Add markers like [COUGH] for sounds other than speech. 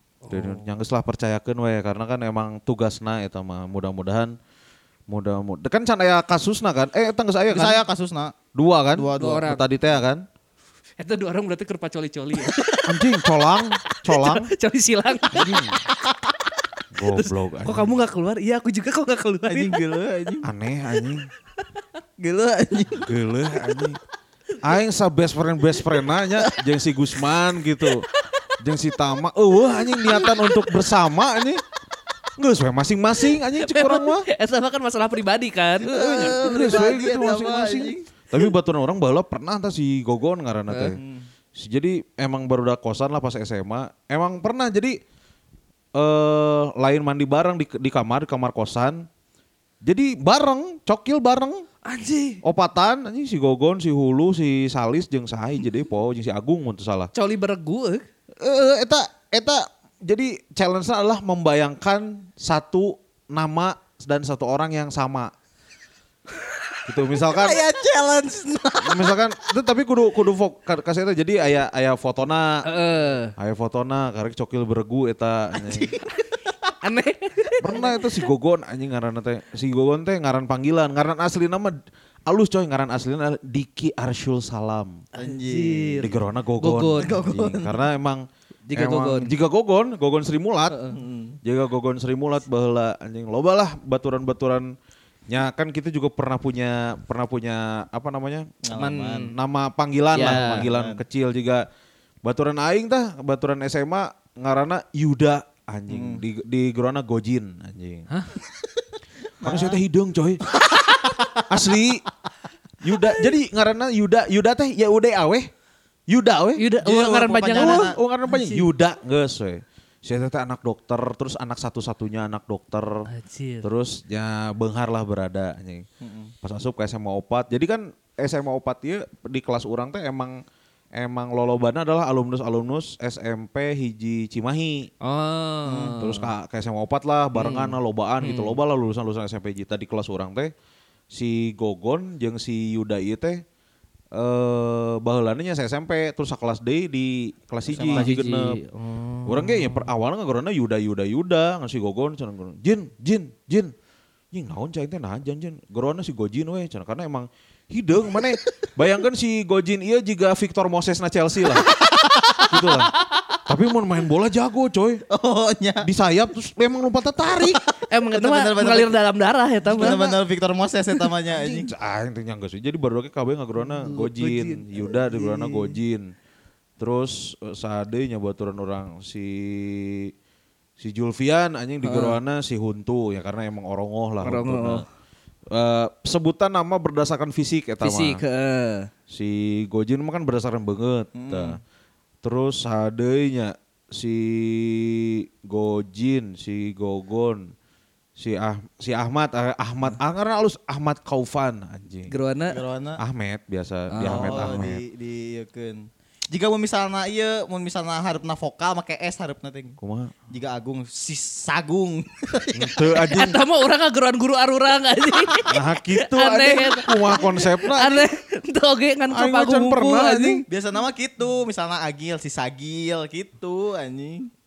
Dan yang geus lah percayakeun we karena kan emang tugasna eta mah mudah-mudahan mudah-mudahan kan can aya kasusna kan eh eta geus aya kan Saya kasusna dua kan Dua, dua Nu orang. tadi teh kan Eh, Itu dua orang berarti kerpa coli-coli ya. Anjing colang, [LAUGHS] colang. Cari silang. Anjing. [LAUGHS] Goblok Kok anjing. kamu nggak keluar? Iya aku juga kok nggak keluar. Anjing gelo anjing. Aneh anjing. Gelo anjing. Geuleuh anjing. Aing sa best friend best friend nanya jeung si Gusman gitu. Jeung si Tama, eueuh anjing niatan untuk bersama anjing. Geus we masing-masing anjing cek urang [LAUGHS] mah. Eta mah kan masalah pribadi kan. Geus we Berbagi Iya, gitu eta mah, masing-masing. anjing. Tapi baturan orang bala pernah tah si Gogon ngaranna teh. Si- Jadi emang baru udah kosan lah pas SMA. Emang pernah jadi eh lain mandi bareng di, di kamar, di kamar kosan. Jadi bareng, cokil bareng Anjing. opatan anjing si Gogon, si Hulu, si Salis jeung saha hiji deui po jeung si Agung mun teu salah. Coli beregu. eh. Eh eta eta jadi challenge-nya adalah membayangkan satu nama dan satu orang yang sama. Gitu misalkan Kayak challenge. misalkan itu tapi kudu kudu fok ka- kasih eta jadi aya aya Eh. fotona Heeh. aya fotona karek cokil beregu eta Aneh. pernah itu si Gogon anjing ngaran teh si Gogon teh ngaran panggilan ngaran asli nama alus coy ngaran aslinya Diki Arsyul Salam Anjing. di Gerona Gogon. Gogon. Anjing, Karena emang Jika Gogon. emang- Jika Gogon, Gogon Sri Mulat. Jika Gogon Sri Mulat baheula anjing loba lah baturan-baturan nya kan kita juga pernah punya pernah punya apa namanya? Teman. Nama panggilan lah, Ya. panggilan kecil juga. Baturan aing tah, baturan SMA ngaranna Yuda Hmm. anjing di di Gerona Gojin anjing. [LAUGHS] Hah? Karena saya teh hidung coy. [LAUGHS] Asli. Yuda. Jadi ngaranna Yuda, Yuda teh ya udah aweh. Yuda aweh. Yuda, Jadi uang ngaran orang panjang. papanjang. Wah, Wah, oh, ngaran banyak. Yuda geus we. Si Eta teh anak dokter, terus anak satu-satunya anak dokter. Anjir. Terus ya benghar lah berada anjing. Pas asup ke SMA Opat. Jadi kan SMA Opat ieu di kelas urang teh emang emang lolobana adalah alumnus-alumnus SMP hiji Cimahi. Oh. Terus ke, ke SMA 4 lah barengan Hmm. lah, lobaan gitu loba lah lulusan-lulusan SMP Jita di kelas orang teh si Gogon jeung si Yuda ieu teh eh baheulana nya sa SMP terus sa kelas D di kelas hiji Kelas hiji. genep. Oh. Urang ge ya per awalna ngagorana Yuda Yuda Yuda ngan si Gogon cenah gorona, Jin Jin Jin. Jing naon cai teh nahan Jin Jin. Gorona si Gojin we cenah karena emang hideung [LAUGHS] mana bayangkan si Gojin ieu jiga Victor Moses na Chelsea [LAUGHS] lah. gitu lah. Tapi mau main bola jago coy [LAUGHS] Oh nya. di sayap terus memang lompat [LAUGHS] tertarik. Emang itu Eh, mah Bener, bener, mengalir dalam darah ya tahu. Benar-benar Victor Moses ya tamanya [LAUGHS] anjing. Ah, intinya enggak sih. Jadi baru ke KB ngagorona Hmm, Gojin, Yuda di gorona Gojin. Terus eh, Sade nya baturan orang si si Julfian anjing di gorona si Huntu ya karena emang Ah. orongoh lah Orongoh. Huntuna. Eh, sebutan nama berdasarkan fisik ya, eta mah. Fisik. eh. heeh. Si Gojin mah kan berdasarkan banget. Tah. Terus sadenya si Gojin, si Gogon, si ah si Ahmad ah- Ahmad Mm. ah, karena alus Ahmad Kaufan anjing. Gerwana. Gerwana. Ahmed biasa di Ahmed iya. Oh, Ahmed. di di ieukeun. Jika mau misalnya iya, mau misalnya harapna vokal make S harapna teh. Kumaha? Jika Agung si Sagung. [LAUGHS] Henteu anjing. Eta Eh, mah orang ngageruan guru arurang anjing. Nah kitu Aneh. anjing. Kumaha konsepna? Aneh. Itu oge ngan Aing kepaku macan hukum pernah, anjing. Biasa nama gitu, misalnya Agil si Sagil gitu anjing.